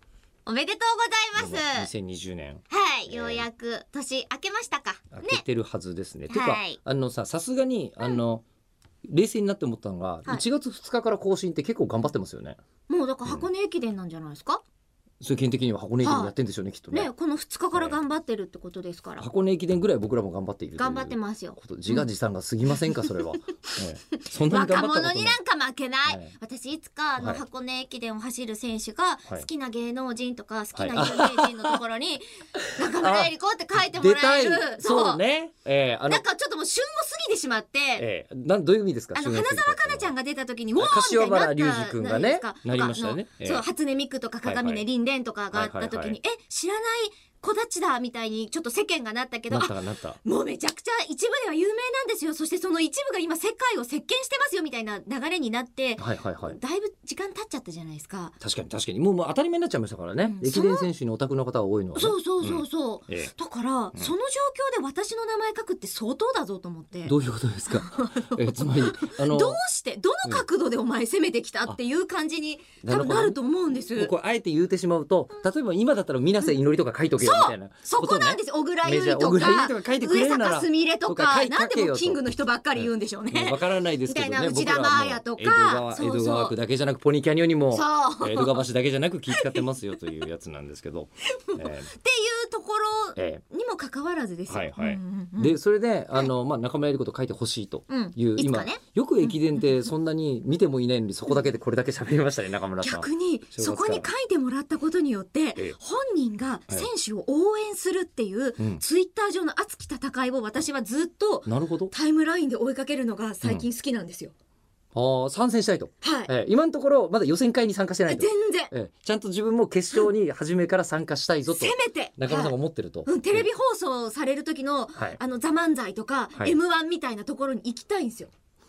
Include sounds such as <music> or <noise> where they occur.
おめでとうございます。 2020年はい、えーようやく年明けましたか。明ね。けてるはずですね。はいてかあのささすがにあの、冷静になって思ったのが、はい1月2日から更新って結構頑張ってますよね。もうだから箱根駅伝なんじゃないですか。世間的には箱根駅伝やってんでしょうね、きっとねね、この2日から頑張ってるってことですから。箱根駅伝ぐらい僕らも頑張っているという頑張ってますよ。こと自画自賛が過ぎませんか、それは、ええそんなに頑若張ったことない者になんか負けない、はい私いつかあのはい箱根駅伝を走る選手がはい好きな芸能人とか好きな有名人のところに「 <laughs> 中村江里子」って書いても出らたえいるそうねええあのなんかちょっともう旬を過ぎてしまって、ええなんどういう意味ですかあの主演花する澤香菜ちゃんが出た時に「うおー!」みた柏いになった原隆二君がねじゃいですかなりましたよねとかあのえそうえ初音ミクとかはい鏡は音い凛々とかがあった時に、はいはいえ知らない子たちだみたいにちょっと世間がなったけどなっあたかなったもうめちゃくちゃ一部では有名なんですよそしてその一部が今世界を席巻してますよみたいな流れになって、はいはいはいだいぶ時間経っちゃったじゃないですか。確かに確かにもうもう当たり前になっちゃいましたからね、うん駅伝選手にオタクの方が多いのは、ね、そうそうそうそう、えだから、その状況で私の名前書くって相当だぞと思ってえどういうことですかえつまりあのどうしてどの角度でお前攻めてきたっていう感じにうん多分なるほなどねると思うんです。もうこれあえて言うてしまうと例えば今だったら水瀬祈りとか書いとけよみたいなそことこねなんですよ小倉メ優ジャー衣と小倉か優衣とか書いてくれ上るなら坂すみれととか書かいなんで書もうけよとキングの人ばっかり言うんでしょうねわね。からないですけどみたねいな僕ら内田真は礼とか江戸川そう江そう戸川区だけじゃなくポニキャニオにもそうっ江戸川橋だけじゃなく気使ってますよというやつなんですけ <laughs> ど、えていうとこええろにもかかわらずですよ。はいはいうんえうんうんでそれであの、まあ、仲間やること書いてほしいとうんいう、いつかねよく駅伝ってそんなに見てもいないのにそこだけでこれだけ喋りましたね中村さん。逆正に月かそらこに書いてもらったことによってええ本人が選手を応援するっていううんツイッター上の熱き戦いを私はずっとなるほ <laughs> どタイムラインで追いかけるのが最近好きなんですよ。ああ参戦したいと、はい。ええ今のところまだ予選会に参加してない全と、然ええちゃんと自分も決勝に初めから参加したいぞとせめて中村さんがはい思ってると、うんテレビ放送される時のはいあの「ザ漫才とか「はい m 1みたいなところに行きたいんですよ。